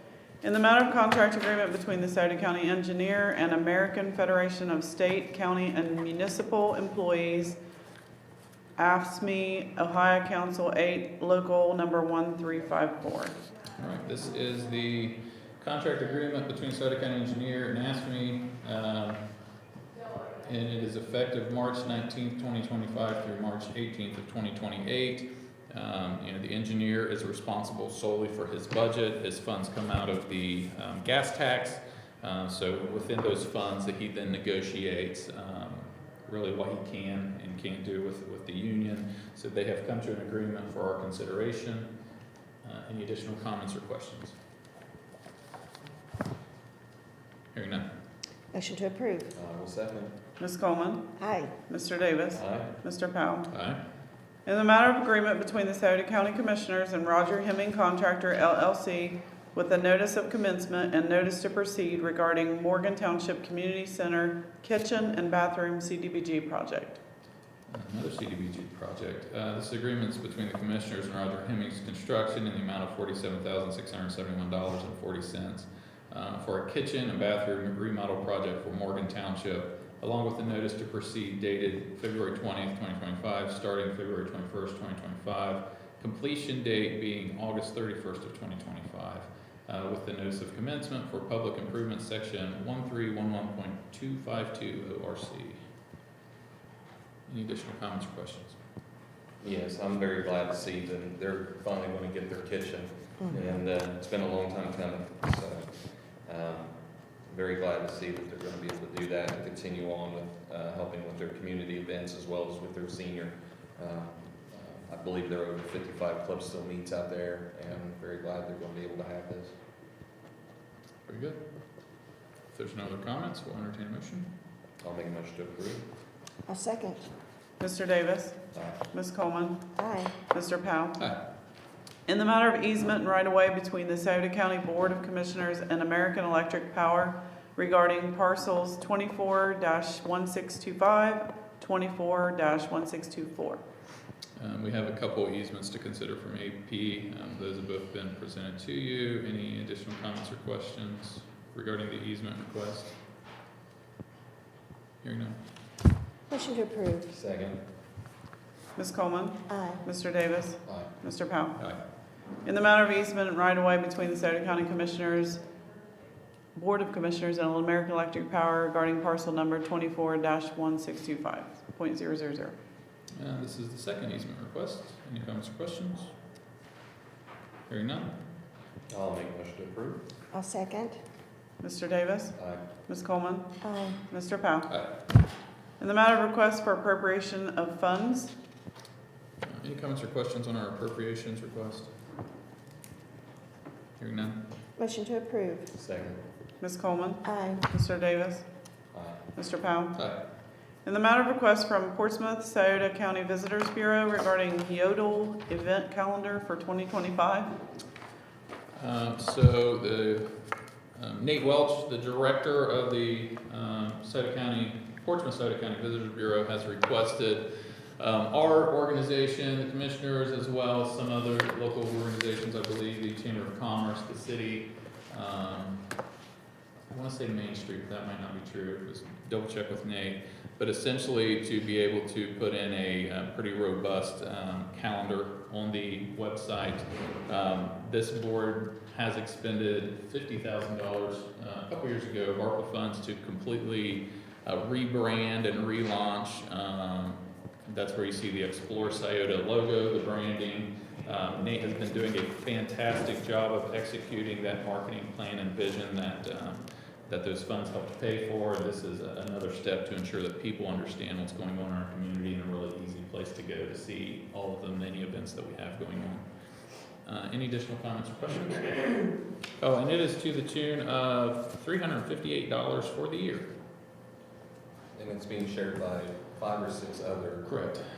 In the matter of contract agreement between the Sauter County Engineer and American Federation of State, County, and Municipal Employees, AFSME, E, Ohio Council 8, Local Number 1354. All right, this is the contract agreement between Sauter County Engineer and ASME. um, And it is effective March nineteenth, twenty twenty-five through March eighteenth of twenty twenty-eight. Um, you know, the engineer is responsible solely for his budget. His funds come out of the, um, gas tax. Uh, so within those funds that he then negotiates, um, really what he can and can't do with, with the union. So they have come to an agreement for our consideration. Uh, Any additional comments or questions? Hearing none. Motion to approve. I will second. Ms. Coleman. Aye. Mr. Davis. Aye. Mr. Powell. Aye. In the matter of agreement between the Sauter County Commissioners and Roger Hemming Contractor LLC with a notice of commencement and notice to proceed regarding Morgan Township Community Center Kitchen and Bathroom CDBG project. Another CDBG project. Uh, This agreement's between the Commissioners and Roger Hemmings Construction in the amount of forty-seven thousand, six hundred and seventy-one dollars and forty cents uh, for a kitchen and bathroom remodel project for Morgan Township, along with the notice to proceed dated February twentieth, twenty twenty-five, starting February twenty-first, twenty twenty-five, completion date being August thirty-first of twenty twenty-five, uh, with the notice of commencement for public improvement section one-three-one-one-point-two-five-two ORC. Any additional comments or questions? Yes, I'm very glad to see that they're finally going to get their kitchen, Hmm. and uh, it's been a long time coming, so. um, Very glad to see that they're going to be able to do that and continue on with uh, helping with their community events as well as with their senior. um, I believe there are over 55 club still meets out there, and I'm very glad they're going to be able to have this. Very good. If there's no other comments, we'll entertain a motion. I'll make a motion to approve. I'll second. Mr. Davis. Aye. Ms. Coleman. Aye. Mr. Powell. Aye. In the matter of easement and right-of-way between the Sauter County Board of Commissioners and American Electric Power regarding parcels twenty-four 1625 24 one-six-two-four. Um, we have a couple easements to consider from AP. Um, those have both been presented to you. Any additional comments or questions regarding the easement request? Hearing none. Motion to approve. Second. Ms. Coleman. Aye. Mr. Davis. Aye. Mr. Powell. Aye. In the matter of easement and right-of-way between the Sauter County Commissioners, Board of Commissioners and American Electric Power regarding parcel number twenty-four one-six-two-five point zero zero zero. Uh, this is the second easement request. Any comments or questions? Hearing none. I'll make a motion to approve. I'll second. Mr. Davis. Aye. Ms. Coleman. Aye. Mr. Powell. Aye. In the matter of request for appropriation of funds, Uh, Any comments or questions on our appropriations request? Hearing none. Motion to approve. Second. Ms. Coleman, Aye. Mr. Davis, Aye. Mr. Powell. Aye. In the matter of request from Portsmouth Sauter County Visitors Bureau regarding Yodel event calendar for 2025. Um, So the, um, Nate Welch, the director of the um, Sauter County, Portsmouth Sauter County Visitors Bureau has requested um, our organization, the commissioners, as well as some other local organizations, I believe, the Chamber of Commerce, the city. um, I want to say Main Street, but that might not be true. It was double check with Nate. But essentially to be able to put in a uh, pretty robust um, calendar on the website um, This board has expended fifty thousand dollars uh, a couple years ago of ARPA funds to completely uh, rebrand and relaunch. Um, That's where you see the Explore Sciota logo, the branding. Um, Nate has been doing a fantastic job of executing that marketing plan and vision that, um, that those funds helped pay for. This is a- another step to ensure that people understand what's going on in our community and a really easy place to go to see all of the many events that we have going on. Uh, Any additional comments or questions? Oh, and it is to the tune of three hundred and fifty-eight dollars for the year. And it's being shared by five or six other Correct.